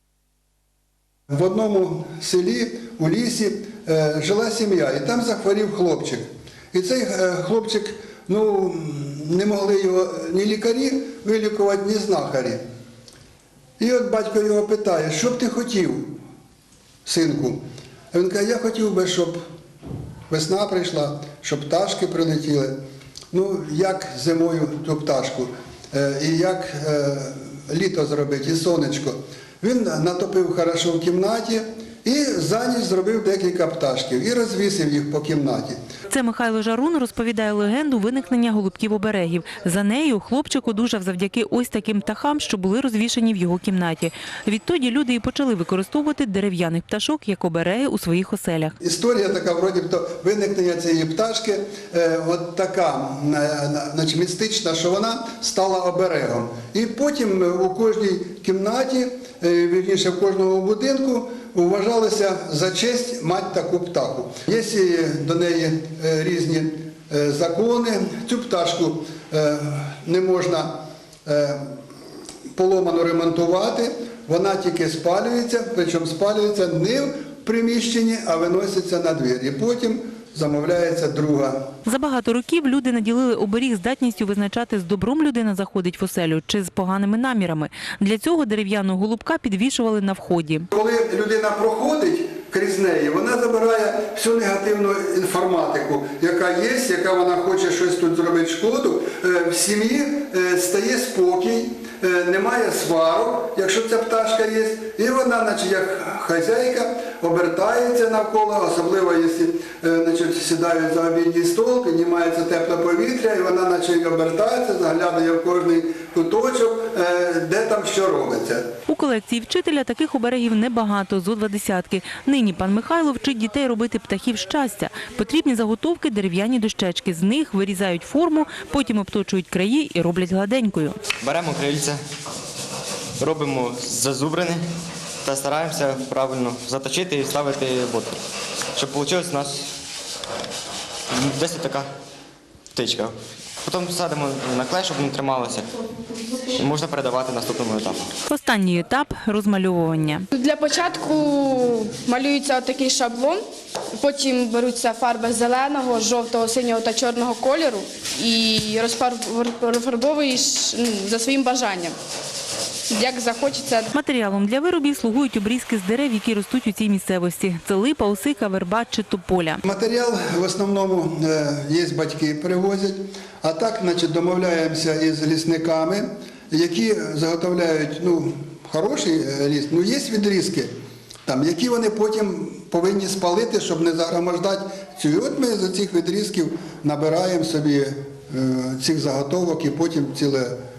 В одному селі у лісі е, жила сім'я, і там захворів хлопчик. І цей е, хлопчик, ну, не могли його ні лікарі вилікувати, ні знахарі. І от батько його питає, що б ти хотів, синку? А він каже, я хотів би, щоб весна прийшла, щоб пташки прилетіли. Ну, як зимою ту пташку, е, і як е, літо зробити, і сонечко. Він натопив хорошо в кімнаті і за ніч зробив декілька пташків і розвісив їх по кімнаті. Це Михайло Жарун розповідає легенду виникнення голубків оберегів. За нею хлопчик одужав завдяки ось таким птахам, що були розвішені в його кімнаті. Відтоді люди і почали використовувати дерев'яних пташок як обереги у своїх оселях. Історія така, вроді то виникнення цієї пташки, е, от така е, значить, містична, що вона стала оберегом. І потім е, у кожній кімнаті, вірніше в кожному будинку, вважалося за честь мати таку птаху. Є до неї е, різні е, закони. Цю пташку е, не можна е, поломано ремонтувати, вона тільки спалюється, причому спалюється не в приміщенні, а виноситься на двір. І потім замовляється друга. За багато років люди наділили оберіг здатністю визначати, з добром людина заходить в оселю чи з поганими намірами. Для цього дерев'яного голубка підвішували на вході. Коли людина проходить крізь неї, вона забирає всю негативну інформатику, яка є, яка вона хоче щось тут зробити шкоду. Е, В сім'ї е, стає спокій, е, немає сварок, якщо ця пташка є, і вона, наче як хазяйка, обертається навколо, особливо якщо сідають за обідній стол, піднімається тепле повітря, і вона наче обертається, заглядає в кожний куточок, е, де там що робиться. У колекції вчителя таких оберегів небагато, зо два десятки. Нині пан Михайло вчить дітей робити птахів щастя. Потрібні заготовки дерев'яні дощечки. З них вирізають форму, потім обточують краї і роблять гладенькою. Беремо крильця, робимо зазубрини та стараємося правильно заточити і ставити воду, щоб вийшла у нас десь така птичка. Потім садимо на клей, щоб він трималося. І можна передавати наступному етапу. Останній етап розмальовування. Для початку малюється такий шаблон, потім беруться фарби зеленого, жовтого, синього та чорного кольору і розфарб- розфарбовуєш за своїм бажанням. Як захочеться. Матеріалом для виробів слугують обрізки з дерев, які ростуть у цій місцевості. Це липа, осика, верба чи тополя. Матеріал в основному е, є батьки привозять, а так значить, домовляємося із лісниками, які заготовляють ну, хороший е, ліс, ну є відрізки, там, які вони потім повинні спалити, щоб не загромождати цю. І от ми з цих відрізків набираємо собі е, цих заготовок і потім ціле,